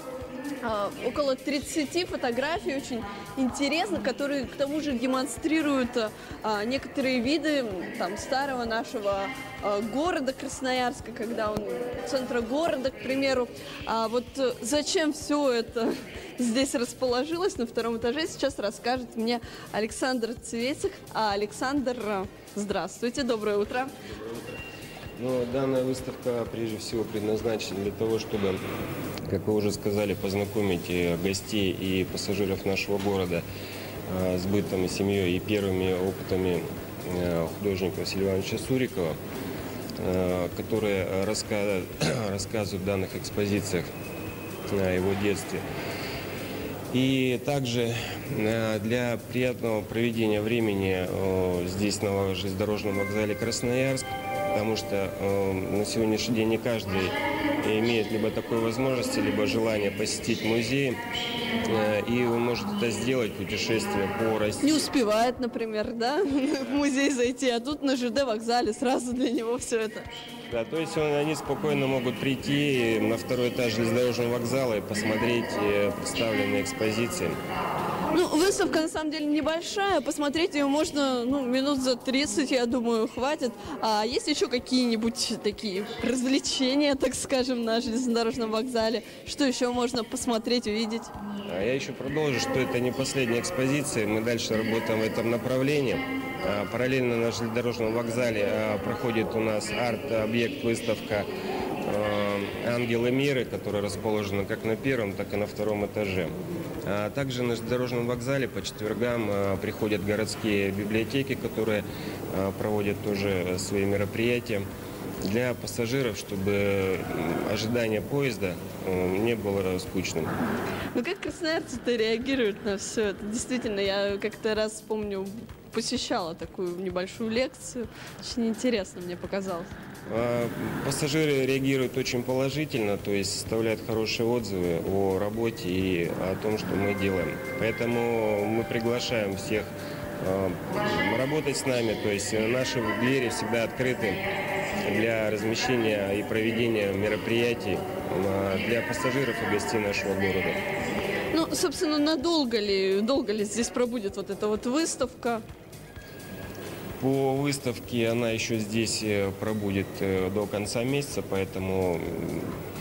а, около 30 фотографий очень интересно, которые к тому же демонстрируют а, некоторые виды там, старого нашего а, города Красноярска, когда он центра города, к примеру. А вот э, зачем все это здесь расположилось на втором этаже, сейчас расскажет мне Александр Цветик. А, Александр, э, здравствуйте, доброе утро. Но данная выставка прежде всего предназначена для того, чтобы, как вы уже сказали, познакомить э, гостей и пассажиров нашего города э, с бытом и семьей и первыми опытами э, художника Василия Ивановича Сурикова, которые рассказывают в данных экспозициях о его детстве. И также для приятного проведения времени здесь на железнодорожном вокзале Красноярск, потому что э, на сегодняшний день не каждый имеет либо такой возможности, либо желание посетить музей, э, и он может это сделать, путешествие по России. Не успевает, например, да, в музей зайти, а тут на ЖД вокзале сразу для него все это. Да, то есть он- они спокойно могут прийти на второй этаж железнодорожного вокзала и посмотреть э, представленные экспозиции. Ну, выставка на самом деле небольшая, посмотреть ее можно, ну, минут за 30, я думаю, хватит. А есть еще какие-нибудь такие развлечения, так скажем, на железнодорожном вокзале? Что еще можно посмотреть, увидеть? А я еще продолжу, что это не последняя экспозиция. Мы дальше работаем в этом направлении. А, Параллельно на железнодорожном вокзале а, проходит у нас арт-объект выставка «Ангелы мира», которая расположена как на первом, так и на втором этаже. А также на железнодорожном вокзале по четвергам а, приходят городские библиотеки, которые а, проводят тоже свои мероприятия для пассажиров, чтобы ожидание поезда э, не было скучным. Ну, как красноярцы-то реагируют на все это? Действительно, я как-то раз, помню, посещала такую небольшую лекцию. Очень интересно мне показалось. А, Пассажиры реагируют очень положительно, то есть составляют хорошие отзывы о работе и о том, что мы делаем. Поэтому мы приглашаем всех а, работать с нами, то есть наши двери всегда открыты для размещения и проведения мероприятий а, для пассажиров и гостей нашего города. Ну, собственно, надолго ли, долго ли здесь пробудет вот эта вот выставка? По выставке она еще здесь э, пробудет э, до конца месяца, поэтому